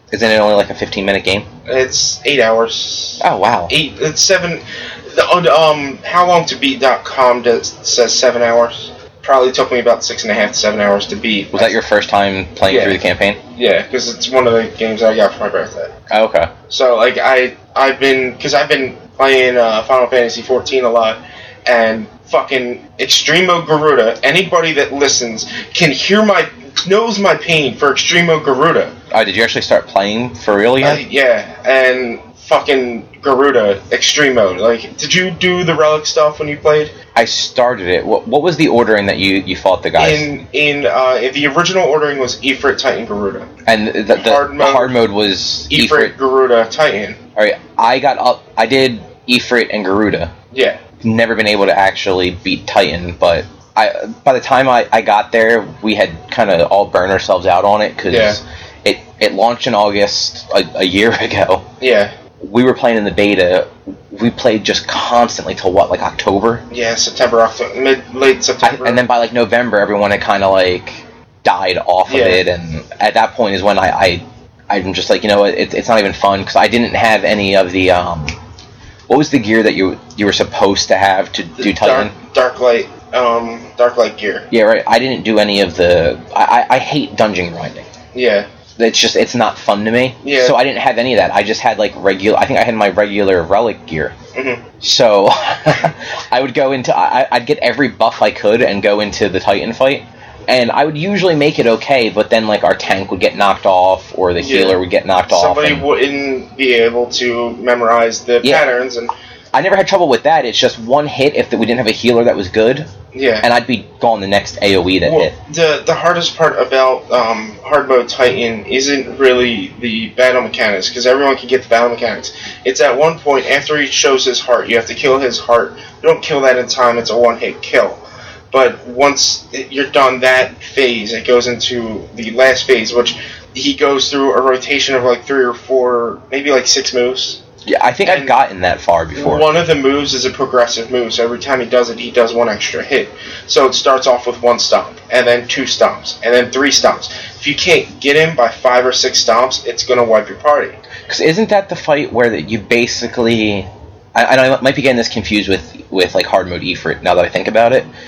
Isn't it only like a 15 minute game? It's eight hours. Oh wow! Eight, it's seven. The, on, um, how long to beat.com does, says seven hours. Probably took me about six and a half to seven hours to beat. Was that your first time playing Yeah. through the campaign? Yeah, because it's one of the games I got for my birthday. Oh, okay. So like I I've been because I've been playing uh, Final Fantasy 14 a lot and fucking Extremo Garuda. Anybody that listens can hear my knows my pain for Extremo Garuda. Oh, did you actually start playing for real Uh, yet? yeah, and fucking Garuda Extremo. Like, did you do the relic stuff when you played? I started it. What, what was the ordering that you, you fought the guys? In in uh, in the original ordering was Ifrit Titan Garuda, and the, the, hard the mode. hard mode was Ifrit Ifrit Garuda Titan. All right, I got up. I did Ifrit and Garuda. Yeah, Never been able to actually beat Titan, but I by the time I, I got there, we had kind of all burned ourselves out on it because Yeah. it it launched in August a, a year ago. yeah, We were playing in the beta. We played just constantly till what like October, yeah. September, October, mid late I, September. and then by like November, everyone had kind of like died off Yeah. of it, and at that point is when I. I I'm just like you know what, it, it's not even fun because I didn't have any of the um, what was the gear that you you were supposed to have to do Titan? dark, dark light, um, dark light gear. Yeah, right. I didn't do any of the. I, I, I hate dungeon grinding. Yeah, It's just it's not fun to me. Yeah. So I didn't have any of that. I just had like regular. I think I had my regular relic gear. Mhm. So I would go into. I, I'd get every buff I could and go into the Titan fight. And I would usually make it okay, but then like our tank would get knocked off, or the Yeah. healer would get knocked off. somebody and- wouldn't be able to memorize the Yeah. patterns, and I never had trouble with that. It's just one hit if we didn't have a healer that was good, yeah. and I'd be gone the next AOE that Well, hit. the the hardest part about um, hard mode Titan isn't really the battle mechanics because everyone can get the battle mechanics. It's at one point after he shows his heart, you have to kill his heart. You don't kill that in time; it's a one hit kill. But once it- you're done that phase, it goes into the last phase, which he goes through a rotation of like three or four, maybe like six moves. Yeah, I think I've and- gotten that far before. One of the moves is a progressive move, so every time he does it, he does one extra hit. So it starts off with one stomp, and then two stomps, and then three stomps. If you can't get him by five or six stomps, it's gonna wipe your party. Because isn't that the fight where that you basically? I, I, know I might be getting this confused with with like hard mode Ifrit now that I think about it.